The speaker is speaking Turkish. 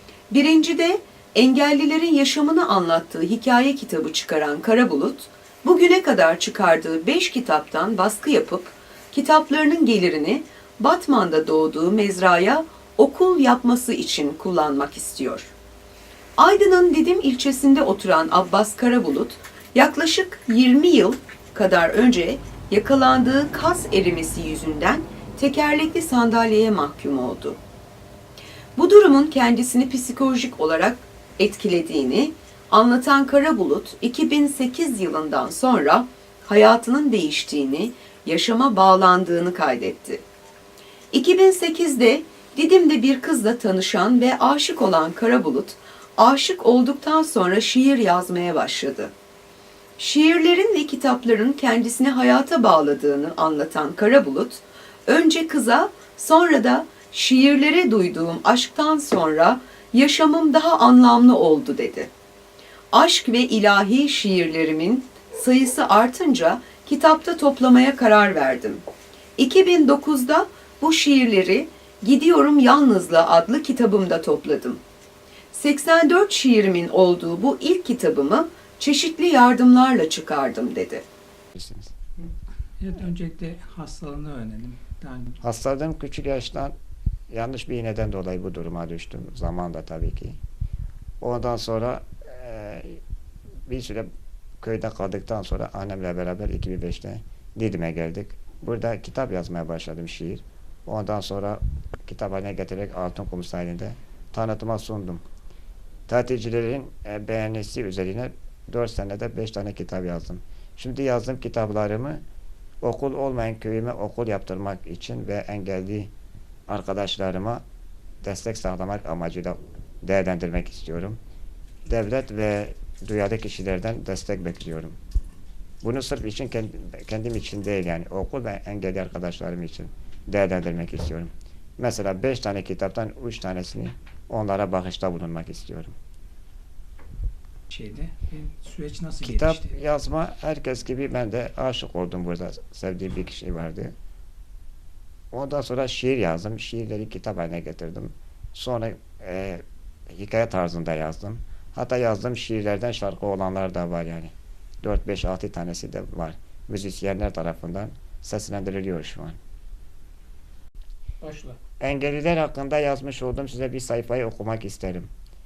Birincide engellilerin yaşamını anlattığı hikaye kitabı çıkaran Karabulut, bugüne kadar çıkardığı beş kitaptan baskı yapıp kitaplarının gelirini Batman'da doğduğu mezraya okul yapması için kullanmak istiyor. Aydın'ın Didim ilçesinde oturan Abbas Karabulut, yaklaşık 20 yıl kadar önce yakalandığı kas erimesi yüzünden tekerlekli sandalyeye mahkum oldu. Bu durumun kendisini psikolojik olarak etkilediğini anlatan Karabulut, 2008 yılından sonra hayatının değiştiğini, yaşama bağlandığını kaydetti. 2008'de Didim'de bir kızla tanışan ve aşık olan Karabulut, aşık olduktan sonra şiir yazmaya başladı. Şiirlerin ve kitapların kendisini hayata bağladığını anlatan Karabulut, önce kıza sonra da şiirlere duyduğum aşktan sonra yaşamım daha anlamlı oldu dedi. Aşk ve ilahi şiirlerimin sayısı artınca kitapta toplamaya karar verdim. 2009'da bu şiirleri Gidiyorum Yalnızla adlı kitabımda topladım. 84 şiirimin olduğu bu ilk kitabımı çeşitli yardımlarla çıkardım dedi. Evet, öncelikle hastalığını öğrenelim. Önce Hastalığım küçük yaştan yanlış bir iğneden dolayı bu duruma düştüm. Zamanla tabii ki. Ondan sonra eee, bir süre köyde kaldıktan sonra annemle beraber 2005'te Didim'e geldik. Burada kitap yazmaya başladım şiir. Ondan sonra kitap haline getirerek Altın Kum sahilinde tanıtıma sundum. Tatilcilerin e, beğenisi üzerine 4 senede 5 tane kitap yazdım. Şimdi yazdığım kitaplarımı okul olmayan köyüme okul yaptırmak için ve engelli arkadaşlarıma destek sağlamak amacıyla değerlendirmek istiyorum. Devlet ve duyarlı kişilerden destek bekliyorum. Bunu sırf için kendim, için değil yani okul ve engelli arkadaşlarım için değerlendirmek istiyorum. Mesela 5 tane kitaptan 3 tanesini onlara bağışta bulunmak istiyorum. şeyde e, süreç nasıl Kitap gelişti? yazma herkes gibi ben de aşık oldum burada. Sevdiğim bir kişi vardı. Ondan sonra şiir yazdım. Şiirleri kitap haline getirdim. Sonra e, hikaye tarzında yazdım. Hatta yazdığım şiirlerden şarkı olanlar da var yani. 4 5 6 tanesi de var. Müzisyenler tarafından seslendiriliyor şu an. Başla. Engelliler hakkında yazmış olduğum size bir sayfayı okumak isterim.